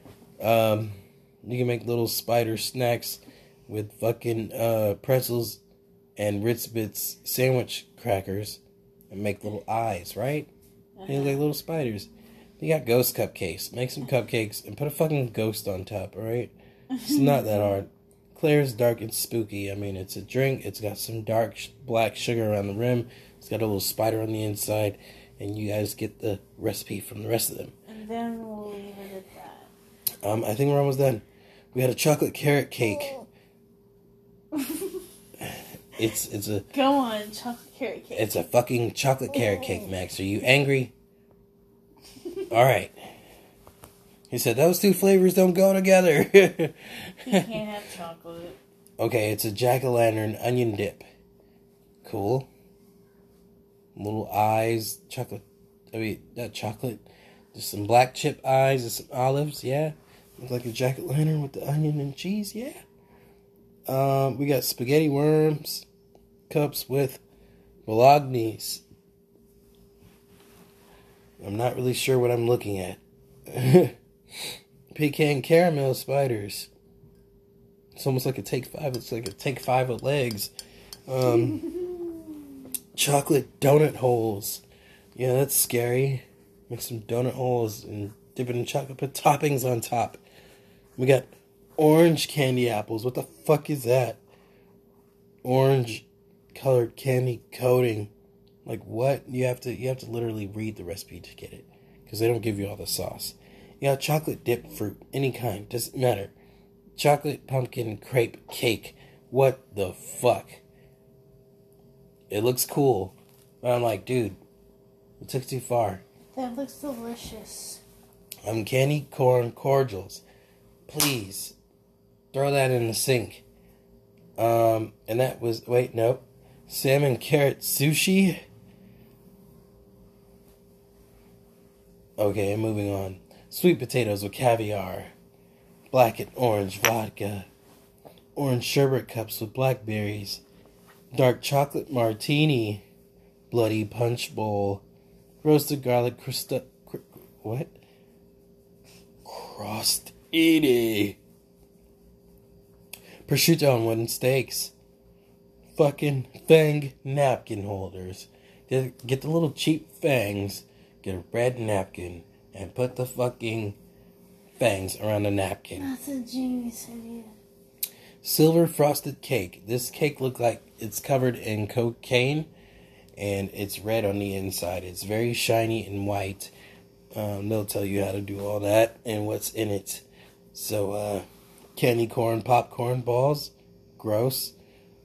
Um, you can make little spider snacks with fucking uh, pretzels and Ritz Bits sandwich crackers and make little eyes, right? They look like little spiders. They got ghost cupcakes. Make some cupcakes and put a fucking ghost on top, alright? It's not that hard. Claire's dark and spooky. I mean, it's a drink. It's got some dark sh- black sugar around the rim. It's got a little spider on the inside. And you guys get the recipe from the rest of them. And then we'll leave it at that. Um, I think we're almost done. We had a chocolate carrot cake. It's it's a Go on, chocolate carrot cake. it's a fucking chocolate carrot cake, Max. Are you angry? All right. He said those two flavors don't go together. He can't have chocolate. okay, it's a jack o' lantern onion dip. Cool. Little eyes, chocolate. I mean, not chocolate. Just some black chip eyes and some olives. Yeah, look like a jack o' lantern with the onion and cheese. Yeah. Um, we got spaghetti worms, cups with bolognese. I'm not really sure what I'm looking at. Pecan caramel spiders. It's almost like a take five. It's like a take five of legs. Um, chocolate donut holes. Yeah, that's scary. Make some donut holes and dip it in chocolate. Put toppings on top. We got orange candy apples. What the fuck is that? Orange colored candy coating. Like what? You have to you have to literally read the recipe to get it because they don't give you all the sauce. You got chocolate dip fruit, any kind, doesn't matter. Chocolate pumpkin crepe cake. What the fuck? It looks cool, but I'm like, dude, it took too far. That looks delicious. Um, candy corn cordials. Please throw that in the sink. Um, and that was wait no, salmon carrot sushi. Okay, moving on. Sweet potatoes with caviar, black and orange vodka, orange sherbet cups with blackberries, dark chocolate martini, bloody punch bowl, roasted garlic crust. Cr- what? Crostini. Prosciutto on wooden steaks. Fucking fang napkin holders. Get get the little cheap fangs, get a red napkin, and put the fucking fangs around the napkin. That's a genius idea. Silver frosted cake. This cake looked like it's covered in cocaine and it's red on the inside. It's very shiny and white. Um, they'll tell you how to do all that and what's in it. So, uh, candy corn popcorn balls. Gross.